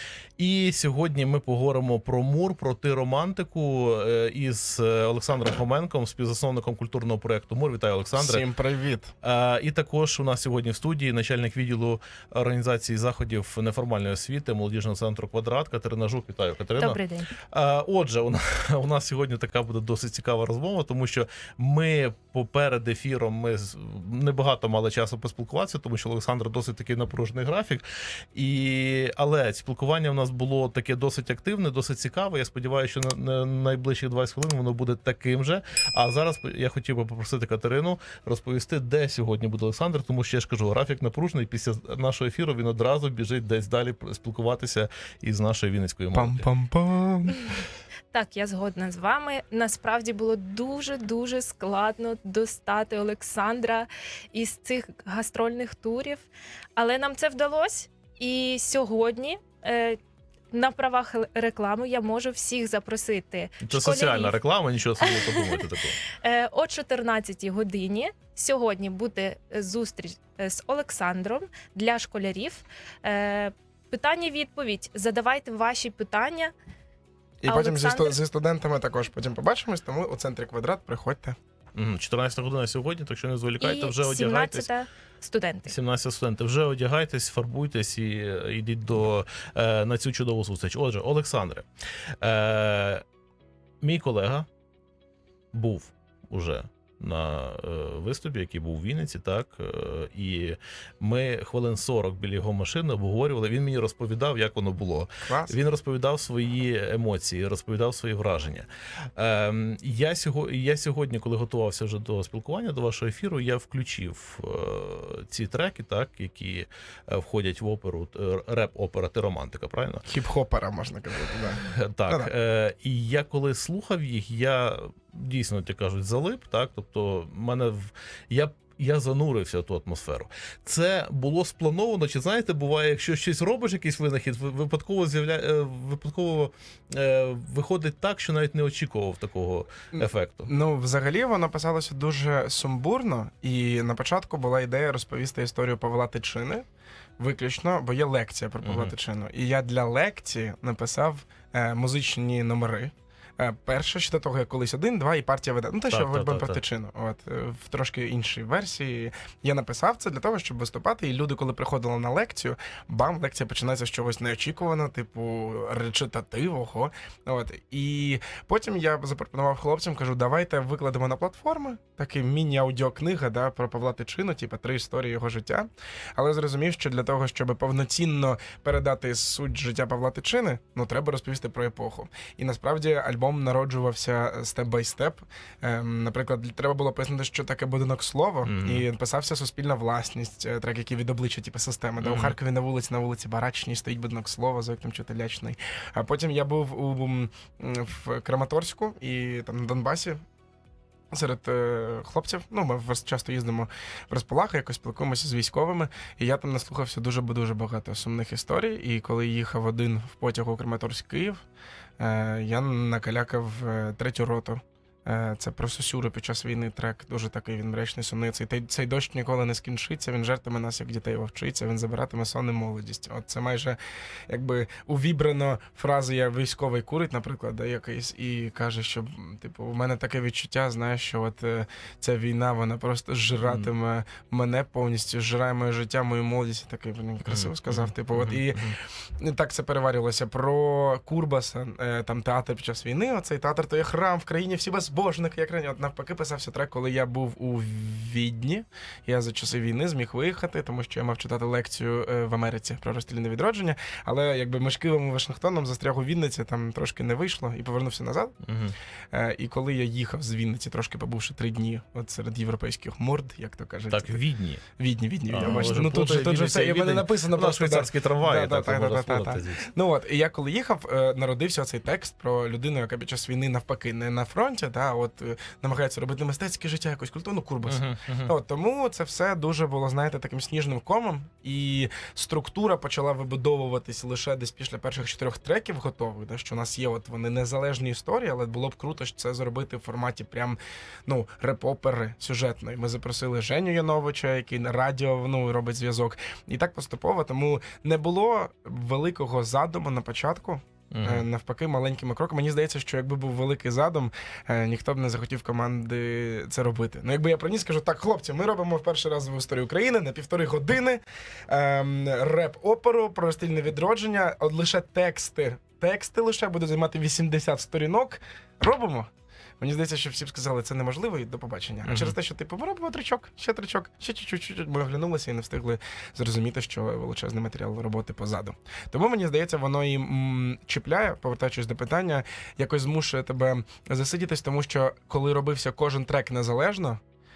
І сьогодні ми поговоримо про мур, про ти романтику е, із е, Олександром Хоменком, співзасновником культурного проєкту Мур. Вітаю, Олександре. Всім привіт. Е, І також у нас сьогодні в студії начальник відділу організації заходів неформальної освіти молодіжного центру Квадрат Катерина Жук. Вітаю, Катерина. Добрий день. А, Отже, у нас, у нас сьогодні така буде досить цікава розмова, тому що ми поперед ефіром ми небагато мали часу поспілкуватися, тому що Олександр досить такий напружений графік. І, але спілкування в нас було таке досить активне, досить цікаве. Я сподіваюся, що на, на найближчі 20 хвилин воно буде таким же. А зараз я хотів би попросити Катерину розповісти, де сьогодні буде Олександр, тому що я ж кажу, графік напружений. Після нашого ефіру він одразу біжить десь далі спілкуватися із нашою Вінницькою молоддю. Пам-пам-пам. Так, я згодна з вами. Насправді було дуже дуже складно достати Олександра із цих гастрольних турів, але нам це вдалося. І сьогодні. Е, на правах реклами я можу всіх запросити Це школярів. соціальна реклама, нічого собі не подумайте такого. Е, О 14-й годині сьогодні буде зустріч е, з Олександром для школярів. Е, Питання-відповідь. Задавайте ваші питання. І А потім зі, Олександр? сто- зі студентами також потім побачимось, тому у центрі квадрат приходьте. Мгм, 14 година сьогодні, так що не зволікайте, вже одягайтесь. 17 студенти. 17 студентів, вже одягайтесь, фарбуйтесь і е, йдіть до, е, на цю чудову зустріч. Отже, Олександре, е, мій колега був уже на е, виступі, який був у Вінниці, так е, і ми хвилин 40 біля його машини обговорювали. Він мені розповідав, як воно було. Клас. Він розповідав свої емоції, розповідав свої враження. Ем, я, сьогодні, я сьогодні, коли готувався вже до спілкування до вашого ефіру, я включив е, ці треки, так, які входять в оперу реп-опера Ти романтика, правильно? Хіп-хопера, можна казати. Да. Так. І я коли слухав їх, я дійсно, як кажуть, залип, так. Тобто, мене в я. Я занурився в ту атмосферу. Це було сплановано. Чи знаєте, буває, якщо щось робиш, якийсь винахід, випадково з'явля... е, випадково е, виходить так, що навіть не очікував такого ефекту. Ну, взагалі, воно писалося дуже сумбурно, і на початку була ідея розповісти історію Павла Тичини. Виключно, бо є лекція про Павла Мгм. Тичину. І я для лекції написав е, музичні номери. Е, Перше, ще до того, як колись один, два і партія веде. Ну, те, що в так, альбом про так. От, е, в трошки іншій версії. Я написав це для того, щоб виступати. І люди, коли приходили на лекцію, бам, лекція починається з чогось неочікуваного, типу речитативого. От. І потім я запропонував хлопцям, кажу, давайте викладемо на платформи такий міні-аудіокнига да, про Павла Тичину, типу три історії його життя. Але зрозумів, що для того, щоб повноцінно передати суть життя Павла Тичини, ну треба розповісти про епоху. І насправді альбом народжувався степ бай степ. Ем, наприклад, треба було пояснити, що таке будинок слово, Мгм. і писався суспільна власність, е, трек, який від обличчя, типу, системи. Де у Харкові на вулиці, на вулиці Барачній стоїть будинок слова, за яким чути лячний. А потім я був у в Краматорську і там на Донбасі. Серед е, хлопців, ну ми часто їздимо в розпалах, якось спілкуємося з військовими, і я там наслухався дуже дуже багато сумних історій. І коли їхав один в потягу Краматорськ Київ, е, я накалякав е, третю роту. Е, Це про Сосюру під час війни трек. Дуже такий він мречний, сумний. Цей, цей дощ ніколи не скінчиться. Він жертиме нас, як дітей вовчиться. Він забиратиме сон і молодість. От це майже якби увібрано фрази Я військовий курить, наприклад, да, якийсь, і каже, що типу, у мене таке відчуття, знаєш, що от е, ця війна, вона просто жратиме мене повністю, жирає моє життя, мою молодість. Такий він красиво сказав. Типу, от і і так це переварювалося про Курбаса, е, там театр під час війни. Оцей театр то є храм в країні, всі безбожники, як рані. От навпаки писався трек, коли я був у Відні. Я за часи війни зміг виїхати, тому що я мав читати лекцію е, в Америці про розстрільне відродження. Але якби між Києвом і Вашингтоном застряг у Вінниці, там трошки не вийшло і повернувся назад. Е, І коли я їхав з Вінниці, трошки побувши три дні, от серед європейських морд, як то кажуть, Так, відні. Відні, Відні, А. Бачите, може, ну тут же тут же все, і в мене написано просто. швейцарські трамваї. Ну от, і я коли їхав, е, народився цей текст про людину, яка під час війни навпаки не на фронті, та от е, намагаються робити мистецьке життя, якось культурну курбас. Мгм, мгм. От, тому це все дуже було, знаєте, таким сніжним комом, і структура почала вибудовуватись лише десь після перших чотирьох треків готових. Да, що у нас є от вони незалежні історії, але було б круто це зробити в форматі прям ну реп-опери сюжетної. Ми запросили Женю Яновича, який на радіо ну, робить зв'язок. І так поступово. Тому не було великого задуму на початку. Е, Навпаки, маленькими кроками. Мені здається, що якби був великий задум, е, ніхто б не захотів команди це робити. Ну, якби я приніс, кажу, так, хлопці, ми робимо в перший раз в історії України на півтори години ем, реп-оперу про стильне відродження. От лише тексти. Тексти лише буде займати 80 сторінок. Робимо. Мені здається, що всі б сказали, це неможливо і до побачення. А через те, що типу, ми тричок, ще тричок, ще чуть-чуть. Ми оглянулися і не встигли зрозуміти, що величезний матеріал роботи позаду. Тому мені здається, воно і м, чіпляє, повертаючись до питання, якось змушує тебе засидітись, тому що коли робився кожен трек незалежно.